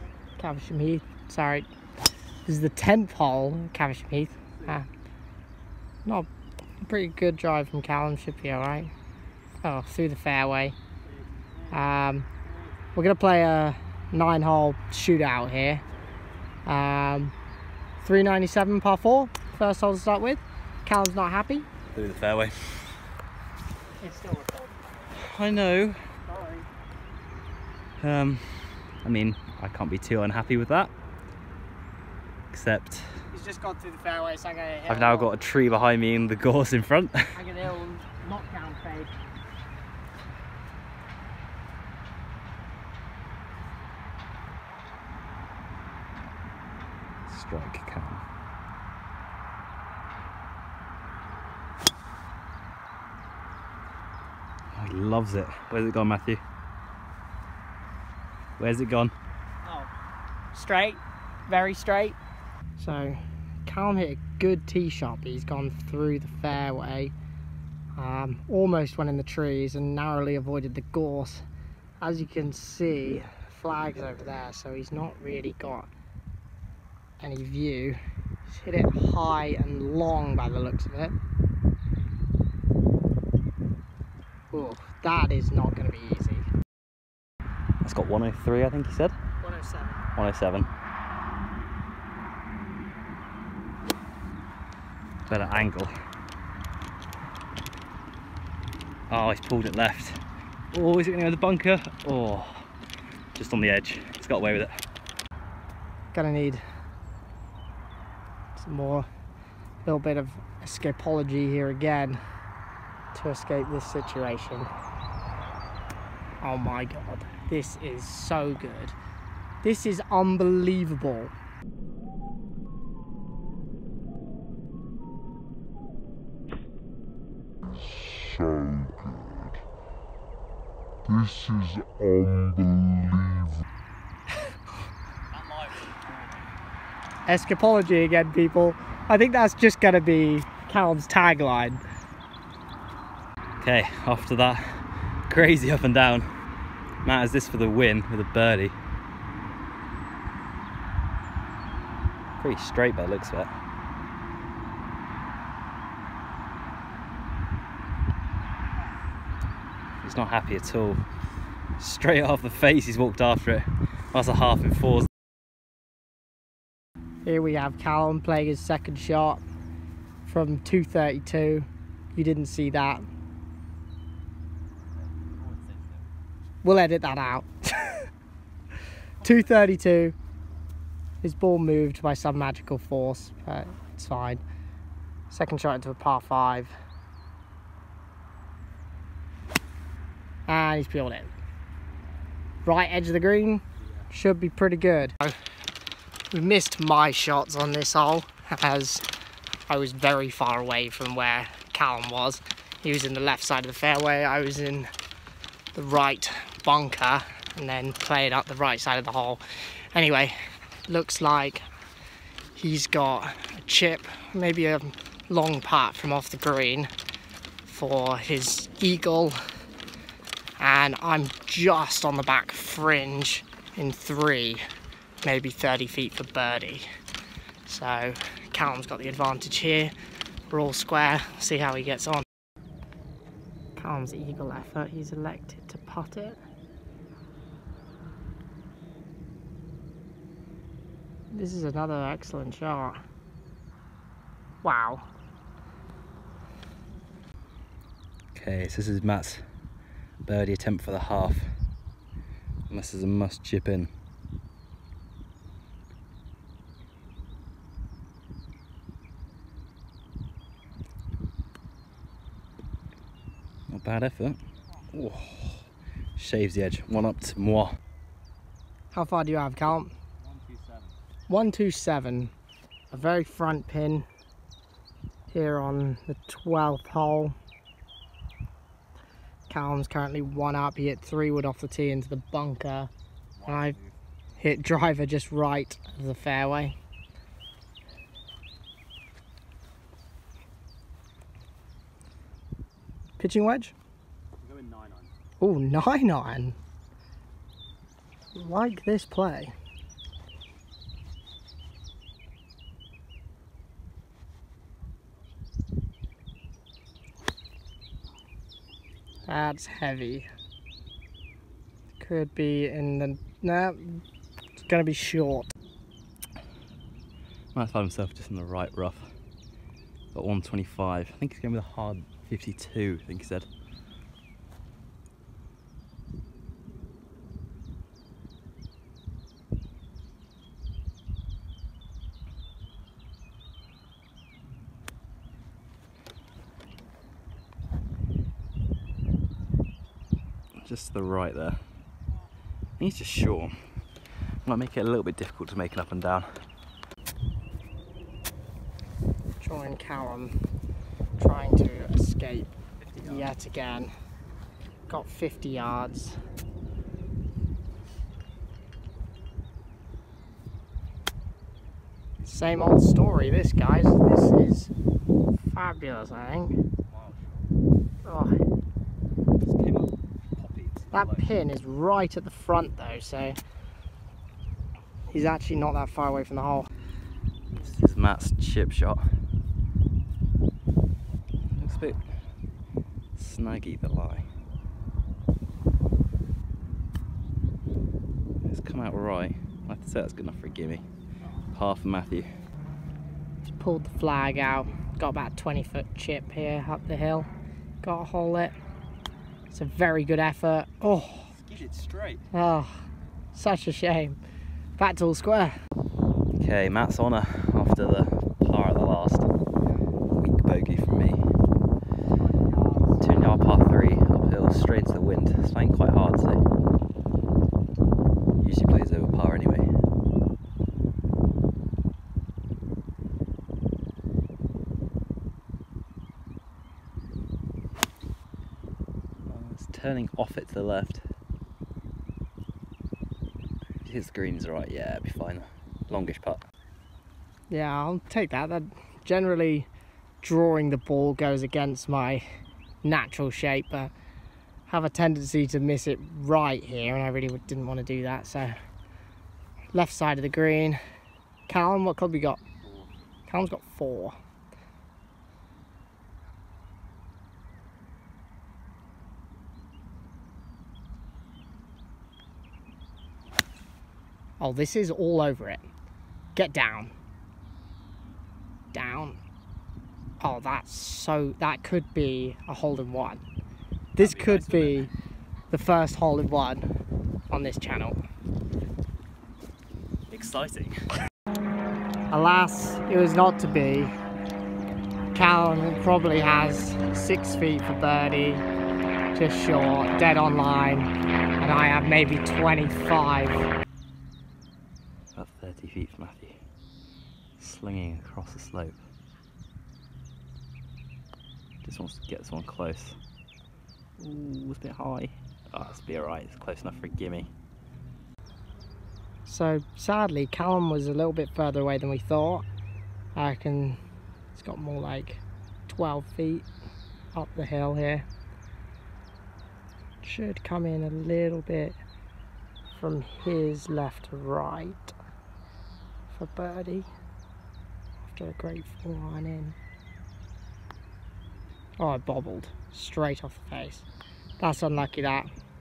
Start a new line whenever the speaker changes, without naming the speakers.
Caversham Heath. Sorry, this is the tenth hole, Caversham Heath. Ah, not a pretty good drive from Callum. Should be all right. Oh, through the fairway. Um, we're gonna play a nine-hole shootout here. Um, 397 par four. First hole to start with. Callum's not happy.
Through the fairway.
It's still recording.
I know.
Sorry.
Um, I mean, I can't be too unhappy with that. Except
He's just gone through the fairway, so I'm going to
I've now got a tree behind me and the gorse in front.
I'm gonna hit a little knockdown fade.
Strike cam. He loves it. Where's it gone, Matthew? Where's it gone?
Oh, straight, very straight. So, Callum hit a good tee shot, but he's gone through the fairway. Um, almost went in the trees and narrowly avoided the gorse. As you can see, flags over there, so he's not really got any view. He's hit it high and long by the looks of it. Oh, that is not going to be easy.
That's got 103, I think he said.
107.
107. Better angle. Oh, he's pulled it left. Oh, is it going to go in the bunker? Oh, just on the edge. He's got away with it.
gonna need some more little bit of escapology here again to escape this situation oh my god this is so good. This is unbelievable.
So good. This is unbelievable.
escapology again people. I think that's just gonna be Callum's tagline.
Okay, after that crazy up and down, Matt has this for the win with a birdie. Pretty straight by the looks of it. He's not happy at all. Straight off the face, he's walked after it. That's a half in fours.
Here we have Callum playing his second shot from 232. You didn't see that. We'll edit that out. 232. His ball moved by some magical force, but it's fine. Second shot into a par five. And he's peeled it. Right edge of the green. Should be pretty good. We missed my shots on this hole as I was very far away from where Callum was. He was in the left side of the fairway, I was in the right bunker and then played up the right side of the hole. Anyway, looks like he's got a chip, maybe a long putt from off the green for his eagle and I'm just on the back fringe in three maybe 30 feet for birdie. So Callum's got the advantage here. We're all square. See how he gets on. Callum's eagle effort. He's elected to putt it. This is another excellent shot. Wow.
Okay, so this is Matt's birdie attempt for the half. And this is a must chip in. Not bad effort. Oh, shaves the edge. One up to moi.
How far do you have, Callum? 127. A very front pin here on the 12th hole. Callum's currently one up. He hit three wood off the tee into the bunker. And I hit driver just right of the fairway. Pitching wedge? Oh, nine iron. like this play. That's heavy. Could be in the... No, it's going to be short.
Might find himself just in the right rough. Got 125. I think he's going with a hard 52, I think he said. Just to the right there. He's just short. Might make it a little bit difficult to make it up and down.
Join Callum trying to escape yet again. Got 50 yards. Same old story this guys. This is fabulous I think. Oh, that pin is right at the front though so he's actually not that far away from the hole.
This is Matt's chip shot. Looks a bit snaggy, the lie. It's come out right. I have to say that's good enough for a gimme. Half Matthew.
Just pulled the flag out. Got about 20 foot chip here up the hill. Got a hole it. It's a very good effort. Oh,
straight.
oh, such a shame. Back to all square.
Okay, Matt's honour after the par at the last. Weak bogey from me. Two half par three, uphill, straight to the wind. It's playing quite hard today. Usually plays over par anyway. Oh, It's turning off it to the left. His green's right, yeah, it'll be fine. Longish putt.
Yeah, I'll take that. That generally drawing the ball goes against my natural shape, but have a tendency to miss it right here, and I really didn't want to do that. So left side of the green. Callum, what club you got? Callum's got four. Oh, this is all over it. Get down. Down. Oh, that's so. That could be a hole in one. This
be
could
nice,
be the first hole in one on this channel.
Exciting.
Alas, it was not to be. Callum probably has six feet for birdie, just short, dead on line, and I have maybe 25.
About 30 feet from Matthew. Slinging across the slope. Just wants to get this one close. Ooh, it's a bit high. Oh, it's be alright. It's close enough for a gimme.
So sadly, Callum was a little bit further away than we thought. I reckon it's got more like 12 feet up the hill here. Should come in a little bit from his left to right for birdie after a great full line in. Oh, I bobbled straight off the face. That's unlucky that.